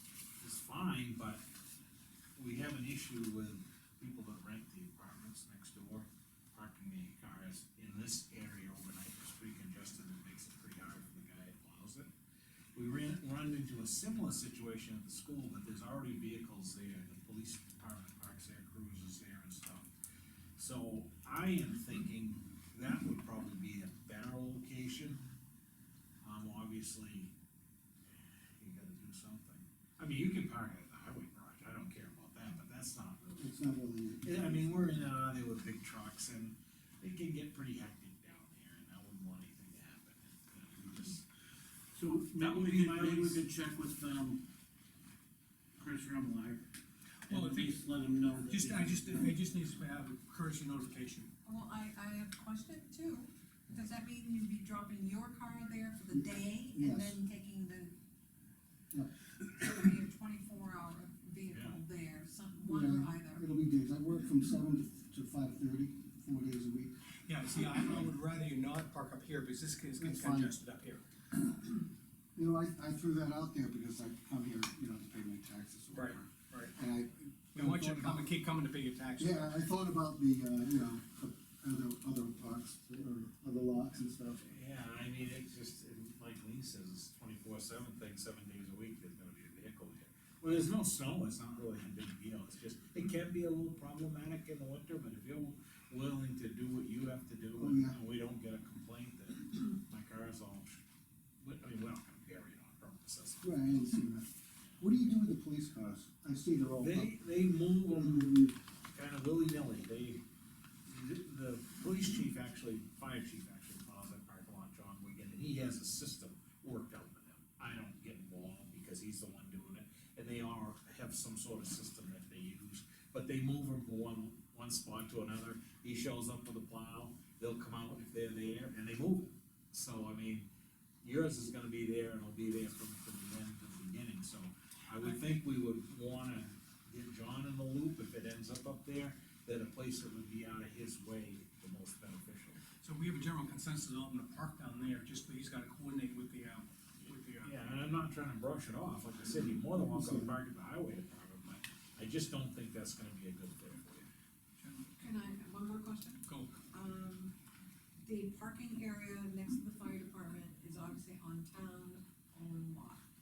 have an issue with people that rent the apartments next door, parking the cars in this area overnight, it's pretty congested, it makes it pretty hard for the guy that plows it. We ran, run into a similar situation at the school, but there's already vehicles there, the police department parks their cruisers there and stuff. So I am thinking that would probably be a better location. Um, obviously, you gotta do something. I mean, you can park it at the highway garage, I don't care about that, but that's not really. It's not really, Yeah, I mean, we're in and out of there with big trucks and it can get pretty hectic down there and I wouldn't want anything to happen. You know, we just- So That maybe would we be could, maybe we nice. could check with, um, Chris Remillard. And Well, I at think- least let him know. that Just, we- I just, I just need to have a courtesy notification. Well, I, I have a question too, does that mean you'd be dropping your car there for the day Yes. and then taking the? Yeah. So it'd be a twenty-four hour vehicle there, some, one or Yeah. either, it'll be days, I work from seven to, to five thirty, four days a week. Yeah, see, I, I would rather you not park up here, because this is That's fine. congested up here. You know, I, I threw that out there because I come here, you know, to pay my taxes or whatever. right. And I. We want you to come and keep coming to pay your taxes. Yeah, I thought about the, uh, you know, the other, other parks, or other locks and stuff. Yeah, I mean, it's just, and like Lee says, it's twenty-four seven thing, seven days a week, there's gonna be a vehicle here. Well, there's no snow, it's not really a big deal, it's just, it can be a little problematic in the winter, but if you're willing to do what you have to do, Oh, and yeah. we don't get a complaint that my car is all, sh- we- I mean, we're not gonna carry it on purpose, that's. Right, I didn't see that. What do you do with the police cars? I see they're all. up. They, they move them Um, kind of willy-nilly, they, the, the police chief actually, fire chief actually plows that parking lot, John Wigan, and he has a system worked out with them. I don't get involved because he's the one doing it, and they are, have some sort of system that they use, but they move them from one, one spot to another. He shows up with a plow, they'll come out if they're there, and they move it. So, I mean, yours is gonna be there, and it'll be there from, from the end to the beginning, so I would think we would wanna get John in the loop if it ends up up there, that a place that would be out of his way the most beneficial. So we have a general consensus on the park down there, just that he's gotta coordinate with the, um, with the, uh, Yeah, and I'm not trying to brush it off, like I said, you're more than welcome to park at the highway department, but I just don't think that's gonna be a good thing for you. general- can I, one more question? go. Um, the parking area next to the fire department is obviously on town own lot.